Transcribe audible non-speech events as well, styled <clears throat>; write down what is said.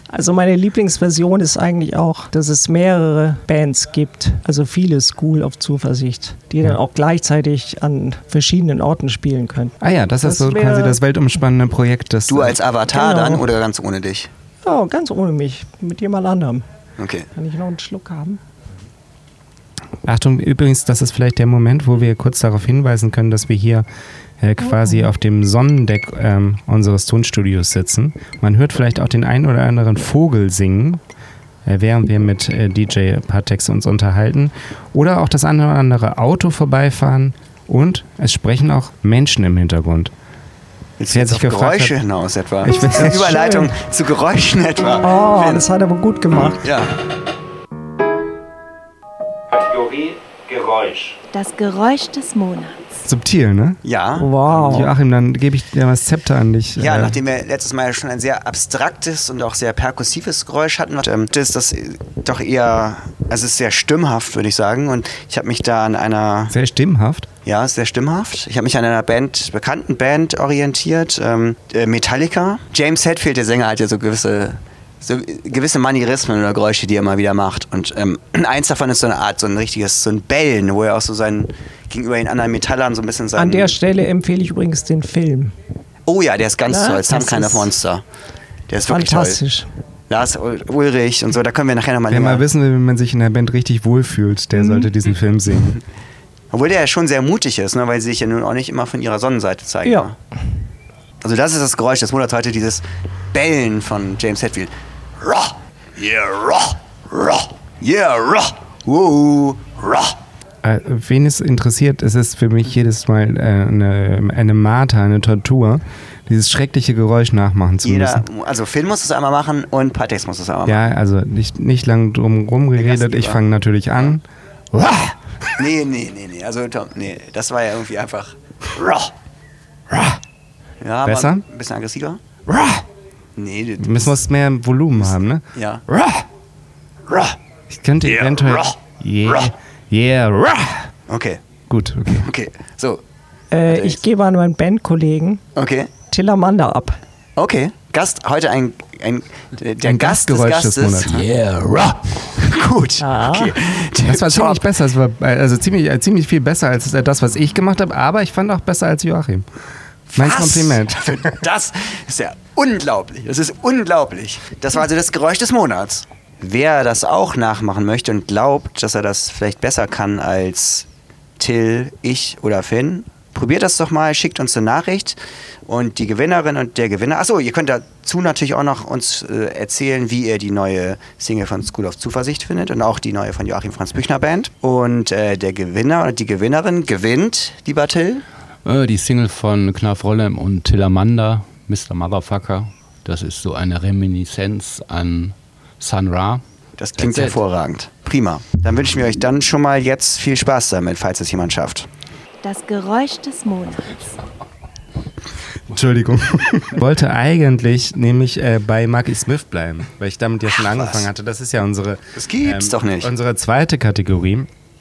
Also meine Lieblingsversion ist eigentlich auch, dass es mehrere Bands gibt, also viele School of Zuversicht, die dann auch gleichzeitig an verschiedenen Orten spielen können. Ah ja, das, ist Das so wär- quasi das weltumspannende Projekt. Das Du <laughs> als Avatar Genau. dann oder ganz ohne dich? Ja, ganz ohne mich, mit jemand anderem. Okay. Kann ich noch einen Schluck haben? Achtung, übrigens, das ist vielleicht der Moment, wo wir kurz darauf hinweisen können, dass wir hier äh, quasi auf dem Sonnendeck ähm, unseres Tonstudios sitzen. Man hört vielleicht auch den einen oder anderen Vogel singen, äh, während wir mit äh, DJ Patex uns unterhalten. Oder auch das eine oder andere Auto vorbeifahren. Und es sprechen auch Menschen im Hintergrund. Jetzt Wer sich auf gefragt Geräusche hat- hinaus etwa. Ich bin- Das ist eine <laughs> Überleitung zu Geräuschen etwa. Oh, das hat er aber gut gemacht. Ja. Kategorie Geräusch. Das Geräusch des Monats. Subtil, ne? Ja. Wow. Joachim, dann gebe ich dir mal das Zepter an dich. Ja, äh, nachdem wir letztes Mal ja schon ein sehr abstraktes und auch sehr perkussives Geräusch hatten, ähm, ist das äh, doch eher, also es ist sehr stimmhaft, würde ich sagen. Und ich habe mich da an einer, Sehr stimmhaft. ja, sehr stimmhaft. Ich habe mich an einer Band, bekannten Band orientiert, ähm, äh, Metallica. James Hetfield, der Sänger, hat ja so gewisse, so gewisse Manierismen oder Geräusche, die er immer wieder macht. Und ähm, <clears throat> eins davon ist so eine Art, so ein richtiges, so ein Bellen, wo er auch so seinen gegenüber den anderen Metallern so ein bisschen sein. An der Stelle empfehle ich übrigens den Film. oh ja, der ist ganz Ja, toll. Some das kind of ist Monster. Der ist wirklich toll. Fantastisch. Lars Ul- Ulrich und so, da können wir nachher nochmal Wer mal wissen will, wie man sich in der Band richtig wohlfühlt, Mhm. der sollte diesen Film sehen. <laughs> Obwohl der ja schon sehr mutig ist, ne, weil sie sich ja nun auch nicht immer von ihrer Sonnenseite zeigen. Ja. Also das ist das Geräusch des Monats heute, dieses Bellen von James Hetfield. Rah! Yeah, rah! Rah! Yeah, rah! Woo! Rah! Äh, wen es interessiert, es ist für mich jedes Mal äh, eine, eine Marter, eine Tortur, dieses schreckliche Geräusch nachmachen zu Jeder, müssen. also Phil muss es einmal machen und Patex muss es einmal machen. Ja, also nicht, nicht lang drum rumgeredet, Gastgeber. ich fange natürlich an. Uah! Nee, nee, nee, nee. Also Tom, nee, das war ja irgendwie einfach rah! Rah! Ja, aber Besser? ein bisschen aggressiver. Uah! Nee, Wir müssen was mehr Volumen haben, ne? ja. Uah! Rah! Ich könnte Yeah, eventuell. rah. Yeah, Rah. yeah, rah. Okay, Gut, okay. okay. So, Äh, ich gebe an meinen Bandkollegen okay. Tillamanda ab. Okay. Gast, heute ein, ein der Ein Gast Gastgeräusch des des Gastes. Monats. Yeah, rah. <laughs> Gut. Okay. Das <laughs> war ziemlich Top. besser. Das war äh, also ziemlich, äh, ziemlich viel besser als äh, das, was ich gemacht habe, aber ich fand auch besser als Joachim. Mein Was? <laughs> Kompliment. Das ist ja unglaublich. Das ist unglaublich. Das war also das Geräusch des Monats. Wer das auch nachmachen möchte und glaubt, dass er das vielleicht besser kann als Till, ich oder Finn, probiert das doch mal, schickt uns eine Nachricht und die Gewinnerin und der Gewinner. Achso, ihr könnt dazu natürlich auch noch uns äh, erzählen, wie ihr die neue Single von School of Zuversicht findet und auch die neue von Joachim Franz Büchner Band. Und äh, der Gewinner oder die Gewinnerin gewinnt, lieber Till. Äh, die Single von Knarf Rollem und Tillamanda, Mr. Motherfucker. Das ist so eine Reminiszenz an Sun Ra. Das klingt That's it. hervorragend. Prima. Dann wünschen wir euch dann schon mal jetzt viel Spaß damit, falls es jemand schafft. Das Geräusch des Monats. Entschuldigung. Ich wollte eigentlich nämlich äh, bei Marky Smith bleiben, weil ich damit ja schon angefangen hatte. Das ist ja unsere. ähm, Das gibt's doch nicht. Unsere zweite Kategorie.